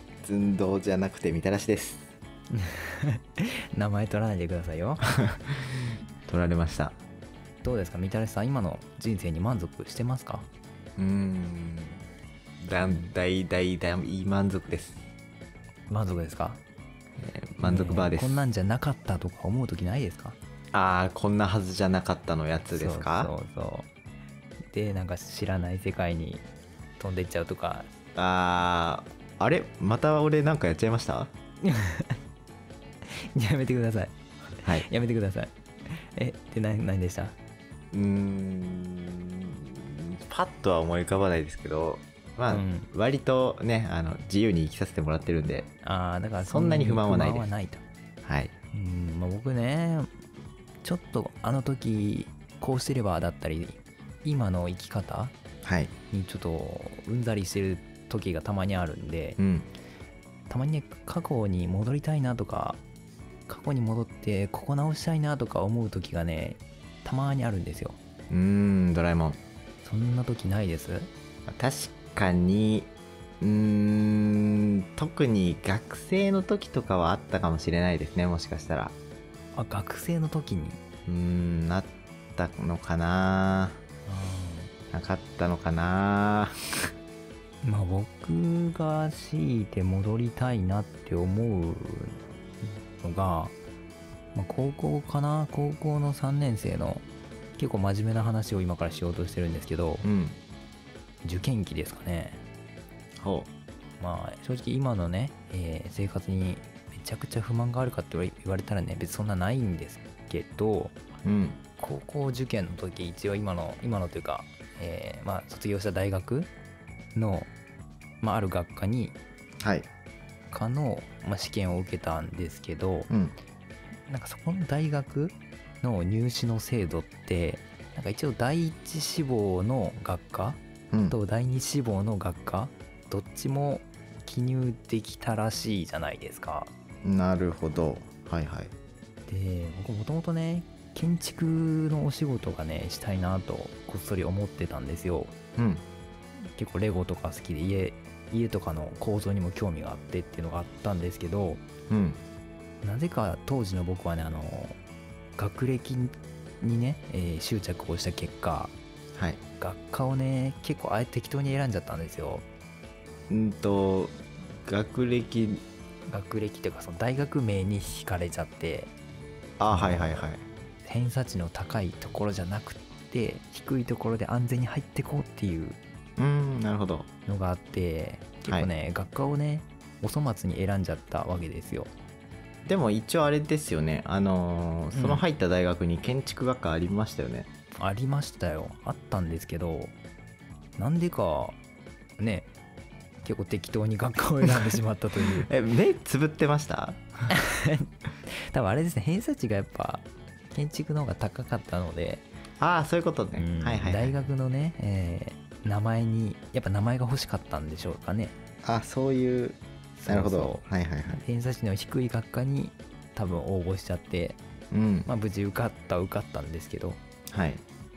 寸胴じゃなくてみたらしです名前取らないでください よ。取られましたどうですか、みたらしさん、今の人生に満足してますかうーんだ大大大満足です、満足ですかえー満足バーです、ねえこんなんじゃなかったとか思うときないですかああこんなはずじゃなかったのやつですかそうそうそう。で、なんか知らない世界に飛んでっちゃうとか、 あああれまた俺なんかやっちゃいましたやめてください。はいうやめてください。え、で、な何でしたーんパッとは思い浮かばないですけどまあ、うん割とねあの自由に生きさせてもらってるんでああ、だからそんなに不満はないです不満はないと。はいうん、まあ、僕ねちょっとあの時こうしてればだったり今の生き方はいにちょっとうんざりしてる時がたまにあるんでうんたまにね過去に戻りたいなとか過去に戻ってここ直したいなとか思う時がねたまにあるんですようーんドラえもんそんな時ないです確かにうーん特に学生の時とかはあったかもしれないですねもしかしたらあ学生の時にうーんなったのかななかったのかなまあ僕が強いて戻りたいなって思うのが、まあ、高校かな高校の3年生の結構真面目な話を今からしようとしてるんですけどうん受験期ですかねほまあ正直今のね、えー生活にめちゃくちゃ不満があるかって言われたらね別にそんなないんですけどううん高校受験の時一応今の今のというか、えーまあ卒業した大学の、まあ、ある学科にはい科の、まあ、試験を受けたんですけどうんなんかそこの大学の入試の制度ってなんか一応第一志望の学科うんと第二志望の学科どっちも記入できたらしいじゃないですか。なるほどはいはいで僕もともとね建築のお仕事がねしたいなとこっそり思ってたんですよ。うん結構レゴとか好きで家家とかの構造にも興味があってっていうのがあったんですけど、うんなぜか当時の僕はねあの学歴にね、えー執着をした結果はい学科をね結構あえて適当に選んじゃったんですようんと学歴学歴というかその大学名に惹かれちゃってあはいはいはい偏差値の高いところじゃなくて低いところで安全に入ってこうっていううーんなるほどのがあって結構ね、学科をねお粗末に選んじゃったわけですよでも一応あれですよねあのーそうんの入った大学に建築学科ありましたよね、ありましたよあったんですけどなんでかね結構適当に学科を選んでしまったと いうえ目つぶってました多分あれですね偏差値がやっぱ建築の方が高かったので、ああそういうことね、うんはいはい、はい、大学のね、えー名前にやっぱ名前が欲しかったんでしょうかねあそういうなるほどそうそうはいはいはい偏差値の低い学科に多分応募しちゃって、うんまあ、無事受かった受かったんですけどはい